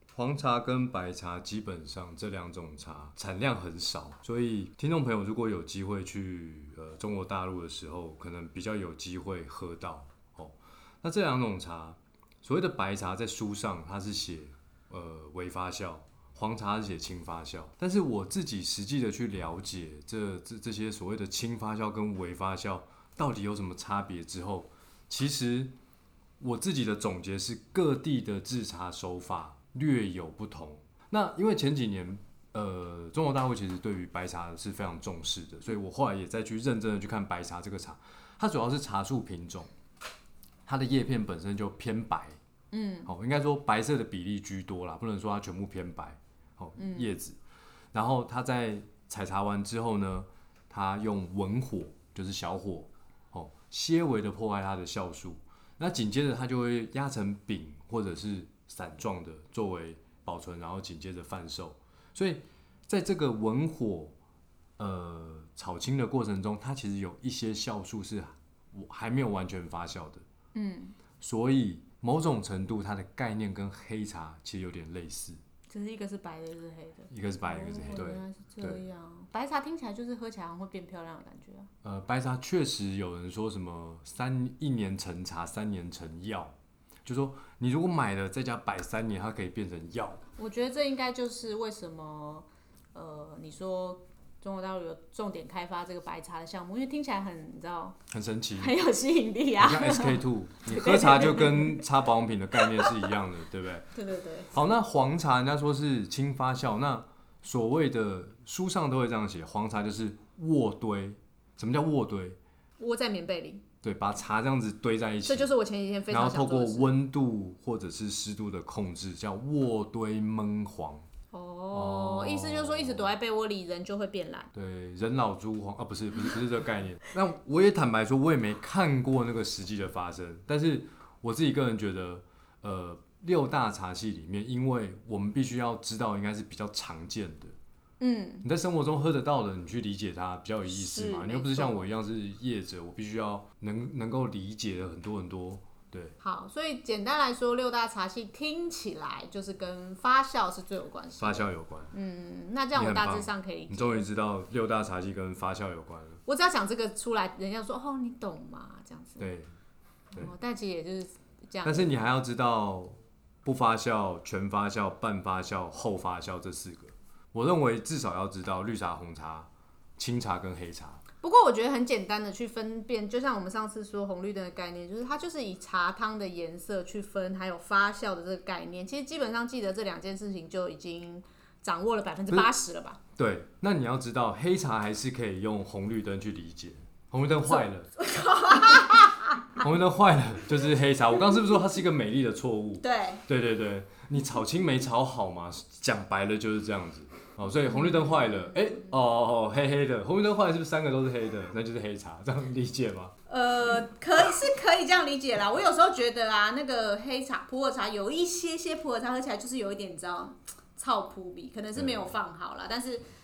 黄茶跟白茶基本上这两种茶产量很少，所以听众朋友如果有机会去呃中国大陆的时候，可能比较有机会喝到哦。那这两种茶，所谓的白茶在书上它是写呃微发酵，黄茶是写轻发酵，但是我自己实际的去了解这这这些所谓的轻发酵跟微发酵到底有什么差别之后，其实我自己的总结是，各地的制茶手法略有不同。那因为前几年，呃，中国大陆其实对于白茶是非常重视的，所以我后来也再去认真的去看白茶这个茶，它主要是茶树品种，它的叶片本身就偏白，嗯，哦，应该说白色的比例居多啦，不能说它全部偏白，哦，叶子。然后它在采茶完之后呢，它用文火，就是小火，哦，些微的破坏它的酵素，哦那紧接着它就会压成饼或者是散状的作为保存，然后紧接着贩售。所以在这个文火呃炒青的过程中，它其实有一些酵素是还没有完全发酵的。嗯，所以某种程度它的概念跟黑茶其实有点类似，只是一个是白的，一个是黑的。一个是白，一个是黑。哦对原，来是这样。白茶听起来就是喝起来好像会变漂亮的感觉啊。呃，白茶确实有人说什么三一年成茶，三年成药，就说你如果买了在家摆三年，它可以变成药。我觉得这应该就是为什么，呃，你说中国大陆有重点开发这个白茶的项目，因为听起来很，你知道，很神奇。很有吸引力你 啊。像 SK two，你喝茶就跟擦保养品的概念是一样的，对不 对？对对对，好，那黄茶人家说是轻发酵，那所谓的书上都会这样写，黄茶就是卧堆。什么叫卧堆？窝在棉被里，对，把茶这样子堆在一起这，就是我前几天非然后常透想做过的事。温度或者是湿度的控制，叫卧堆焖黄。哦，意思就是说一直躲在被窝里，人就会变懒。对，人老珠黄啊，不是不是不是这个概念。 那我也坦白说，我也没看过那个实际的发生，但是我自己个人觉得，呃，六大茶系里面，因为我们必须要知道，应该是比较常见的。嗯，你在生活中喝得到的，你去理解它比较有意思嘛。是你又不是没错像我一样是业者，我必须要能能够理解的很多很多。对，好，所以简单来说，六大茶系听起来就是跟发酵是最有关系。发酵有关。嗯，那这样你我很大棒致上可以你终于知道六大茶系跟发酵有关了。我只要讲这个出来，人家说哦，你懂吗？这样子。对，对哦，但其实也就是这样。但是你还要知道不发酵、全发酵、半发酵、后发酵这四个，我认为至少要知道绿茶、红茶、青茶跟黑茶。不过我觉得很简单的去分辨，就像我们上次说红绿灯的概念，就是它就是以茶汤的颜色去分，还有发酵的这个概念。其实基本上记得这两件事情就已经掌握了百分之八十了吧？对，那你要知道黑茶还是可以用红绿灯去理解，红绿灯坏了，红绿灯坏了就是黑茶。我刚刚是不是说它是一个美丽的错误？对，对对对，你炒青没炒好嘛？讲白了就是这样子。哦，所以红绿灯坏了，哎、哦哦哦，黑黑的，红绿灯坏了是不是三个都是黑的？那就是黑茶，这样理解吗？呃，可以是可以这样理解啦。我有时候觉得啊，那个黑茶、普洱茶有一些些普洱茶喝起来就是有一点，你知道，糙扑鼻，可能是没有放好嗯啦。但是